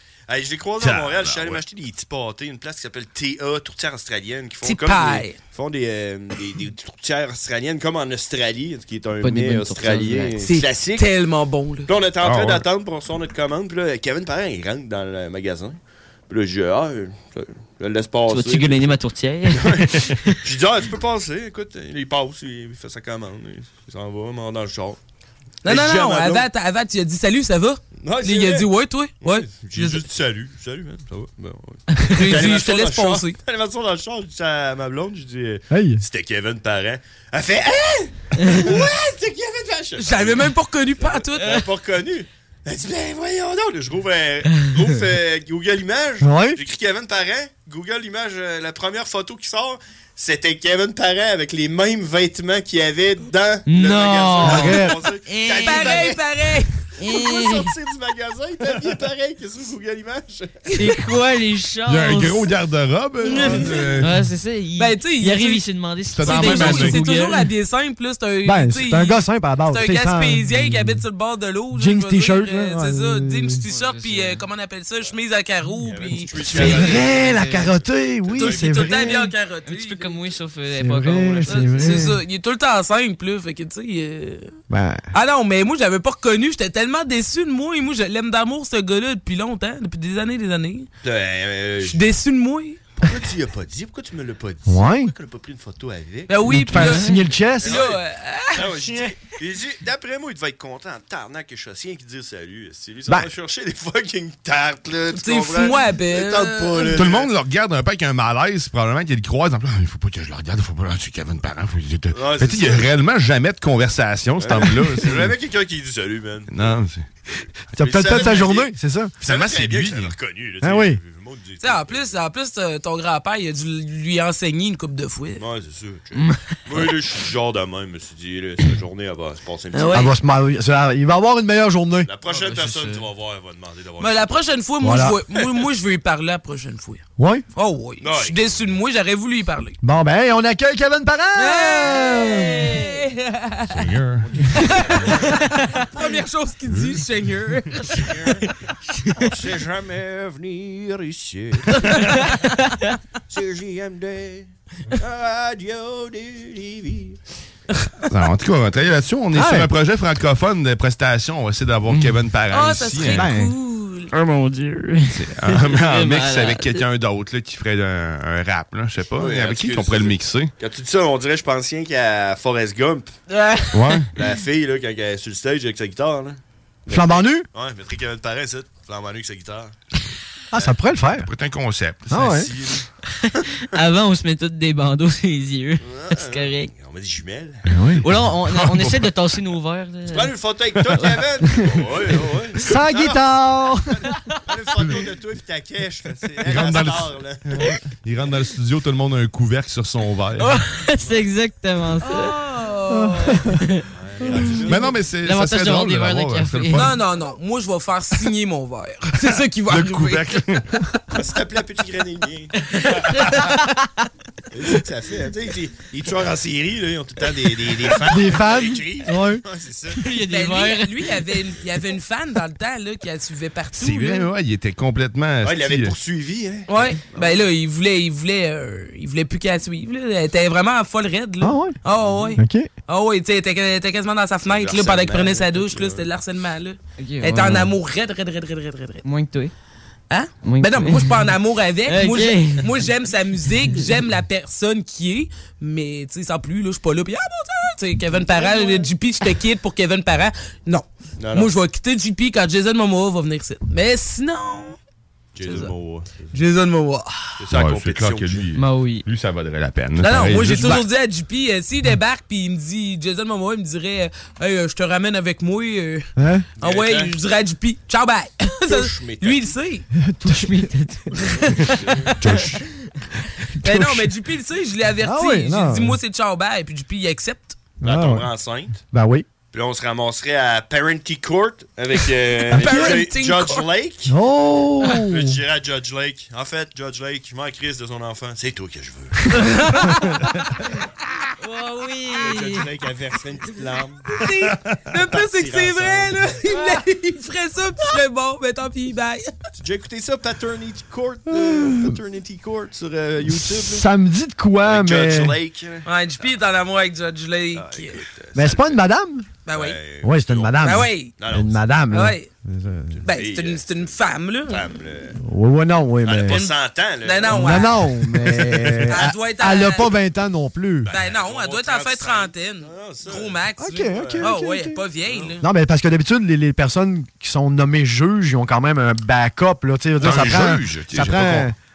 Hey, je l'ai croisé à Montréal. Je suis allé m'acheter des petits pâtés, une place qui s'appelle TA, tourtière australienne, qui font Petits comme pailles. des, font des, euh, des- des tourtières australiennes, comme en Australie, ce qui est un Pas des mets bonnes australien tourtières, ouais. classique. C'est tellement bon, là. Puis on était en Ah, train ouais. d'attendre pour recevoir notre commande. Puis là, Kevin, pareil, il rentre dans le magasin. Puis là, je dis, ah, je, je le laisse Tu passer. vas-tu gagner ma tourtière? Je dis, ah, tu peux passer. Écoute, il passe, il fait sa commande. Il s'en va, il m'en dans le char. Non, Et non, je dis à non, non. Manon, Avant, t'as- avant, tu as dit salut, ça va? Ouais, c'est il a vrai. dit ouais, toi. Ouais. J'ai juste dit salut. Salut, man, ça va? Ben, ouais. J'ai J'allais dit, je te m'asseoir laisse dans le char. passer. J'allais m'asseoir dans le char, je dis à ma blonde, je dis, euh, Hey. c'était Kevin Parent. Elle fait, hein? ouais, c'est Kevin Parent. Je l'avais même pas reconnu, pas tout. Elle l'a pas reconnu. Elle dit, ben voyons donc. Là, je rouvre, euh, je rouvre, euh, Google Images. Ouais. J'écris Kevin Parent. Google Images, euh, la première photo qui sort, c'était Kevin Parent avec les mêmes vêtements qu'il avait dans le Non. magasin. Arrête. T'as mis Pareil, pareil. Pourquoi sortir du magasin? T'as bien pareil que sur Google Images. C'est quoi les chances? Il y a un gros garde-robe. euh, Ouais, c'est ça. Il, Ben, tu sais, il il- arrive, il s'est demandé si C'est dans la des même gens sur année. C'est Google. toujours à des simples, là. C'est un, Ben, tu sais, c'est un gars simple à la base. C'est un tu sais, sans- Gaspésien qui habite sur le bord de l'eau. là, Jeans, je veux dire, t-shirt, euh, là, C'est ça, ouais. jeans, t-shirt, puis euh, comment on appelle ça, chemise à carreaux. puis- C'est vrai, la carottée, oui, Tout- c'est tout le temps vrai. bien en carotté. Un petit peu comme moi, sauf euh, C'est pas vrai, con, là. c'est vrai. C'est ça, il est tout le temps simple, là. Fait que, tu sais. euh, Ben, Ah non, mais moi, je l'avais pas reconnu. J'étais tellement déçu de moi. Et moi, je l'aime d'amour, ce gars-là, depuis longtemps, depuis des années des années. euh, Je suis déçu de moi. Pourquoi tu l'as pas dit? Pourquoi tu me l'as pas dit? Ouais. Pourquoi tu n'as pas pris une photo avec? Ben oui, Nous te faire puis là- signer le chest. Puis là, euh, Ah ouais, je dis- il dit, d'après moi, il devait être content en tarnac et chaussien qui dit salut. C'est lui, ça Ben. va chercher des fucking tartes, là. Tu T'sais, comprends? fous-moi la belle. Ça tente pas, là. Tout le monde le regarde un peu avec un malaise, probablement qu'il le croise. En plus, Ah, il faut pas que je le regarde, il faut pas. Ah, c'est Kevin Parent. Faut... Ouais, Fait c'est que il y a ça. réellement jamais de conversation, cet homme-là. Ouais. c'est- C'est jamais quelqu'un qui dit salut, man. Non, c'est. T'as Mais peut-être ça pas de sa veut dire- journée, c'est ça? Ça veut Finalement, très c'est bien lui. que je l'ai reconnu, là, Ah tu oui. sais. Le monde dit, Tu sais, en plus, en plus euh, ton grand-père, il a dû lui enseigner une coupe de fouet. Ouais, c'est sûr. tu sais. Moi, là, je suis le genre de même, je me suis dit, là, cette journée, elle va se passer un petit Ah elle Ah, peu. va se marier. Ça- Il va avoir une meilleure journée. Ah La prochaine personne que tu vas voir, elle va demander d'avoir ben, Mais la prochaine fois, moi, Voilà. je vais- moi, moi, je veux y parler la prochaine fois. Ouais. Oh oui, je suis déçu de moi, j'aurais voulu y parler. Bon, ben, hey, on accueille Kevin Parent! Seigneur. Première chose qu'il dit, Seigneur. On sait jamais venir ici. C'est JMD, Radio du Lévis. Alors, en tout cas, on va travailler là-dessus. On est Ah, sur ouais. un projet francophone de prestations. On va essayer d'avoir Kevin Parent Ah, ça ici. serait hein. cool. Oh mon dieu. Un- un Ah, mix malade. avec quelqu'un d'autre là, qui ferait un, un rap, là, je sais pas. Ouais, avec qui excuse, qu'on pourrait le c'est- mixer? Quand tu dis ça, on dirait, je pense rien qu'à Forrest Gump. Ouais. La fille, là, quand elle est sur le stage avec sa guitare, là. Flambant nu? Ouais, mettrait Kevin Parent, ça. Flambant nu avec sa guitare. Ah, ça pourrait le faire. C'est un concept. Ah, ouais. Avant, on se met tous des bandeaux sur les yeux. C'est correct. On met des jumelles. Ben Ou alors, on, on- on essaie de tasser nos verres. là. Tu prends une photo avec toi, Kevin? ouais, ouais, ouais. Sans Non, guitare! Prends une photo de toi et ta cache, là. C'est Il rentre, dans elle, la star, Ah, là. le... Ouais. Il rentre dans le studio, tout le monde a un couvercle sur son verre. Ah! c'est exactement ça. Oh! mais non, mais c'est, ça serait drôle de l'avoir. ça serait le fun. Non, non, non. Moi, je vais faire signer mon verre. C'est ça qui va Le arriver. couvercle. S'il te plaît, petit grenouillier. C'est ce que ça fait. hein. Tu sais, les- les tueurs en série, là, ils ont tout le temps des, des, des fans. Ah, Des fans. écrits. Ouais. Ah, c'est ça. Il y a Ben, des lui, verres. lui, il, avait une, il avait une fan dans le temps là, qui la suivait partout. C'est vrai, là. ouais, il était Ah, complètement. Ouais, Ah, il l'avait euh, asti, poursuivi. Hein. Ouais. Ben là, il voulait, il voulait, euh, il voulait plus qu'à suivre. Là. Elle était vraiment folle raide. Là. Ah ouais? Ah ouais. OK. Ah ouais, tu sais, elle était, elle était quasiment dans sa fenêtre C'est là, du pendant qu'il harcèlement, prenait sa là, douche. tout, Là, là. c'était de l'harcèlement. Là. Ok, elle ouais, était en ouais. amour raide, raide, raide, raide, raide, raide. raide. Moins que toi. Hein? Moins Ben que non, toi. mais moi, je suis pas en amour avec. Moi, Ok. j'ai- Moi, j'aime sa musique, j'aime la personne qui est, mais tu sais, sans plus, là, je suis pas là. Puis, ah, bon, tu sais, Kevin Parent, le JP, je te quitte pour Kevin Parent. Non. Non, non. Moi, je vais quitter JP quand Jason Momoa va venir ici. Mais sinon, euh, Jason Momoa. Jason Momoa. C'est ça Ouais, la c'est clair compétition. que lui, lui, ça vaudrait la peine. Non, non, Pareil, moi, j'ai juste toujours dit à JP, euh, s'il débarque, puis il me dit, Jason Momoa, il me dirait, euh, hey, euh, je te ramène avec moi. euh. Hein? Ah ouais, Directement. je dirais à JP, ciao, bye. Ça, Touche mes Lui, il sait. Touche me. Ben non, mais JP, il sait, je l'ai averti. Ah oui, non. j'ai dit, moi, c'est ciao, bye. Puis JP, il accepte. Dans Ah, ton ouais. enceinte. Ben oui. Puis là, on se ramasserait à Parenting Court avec, euh, À avec Parenting Ju- Judge Court. Lake. Oh! Puis là, je dirais à Judge Lake. En fait, Judge Lake, je m'en crise de son enfant. C'est toi que je veux. Oh oui! Judge Lake a versé une petite larme. C'est- Le plus, c'est que c'est Partir vrai, ensemble. là. Il, me- il ferait ça, puis je serais bon, mais tant pis, bye. Tu as déjà écouté ça, Paternity Court, euh, Paternity Court sur euh, YouTube? là? Ça me dit de quoi, mais. Ouais, JP est en amour avec Judge Lake. Mais c'est pas une madame? ben oui. Euh, Oui, c'est une madame. Ben oui. Une madame, là. Ouais. Ben, c'est une, c'est une femme, là. Femme, là. Oui, oui, non, oui, mais. Non, non, Non, ouais. non, mais. Elle doit être elle à- n'a pas 20 ans non plus. Ben non, elle doit être en fin trentaine. Gros max. Ok, là. ok, Ah ok, ouais, elle est pas vieille, là. Non, mais parce que d'habitude, les, les personnes qui sont nommées juges, ils ont quand même un backup. Là, tu sais, je veux dire, ça Un prend. juge, ok, ça j'ai prend. pas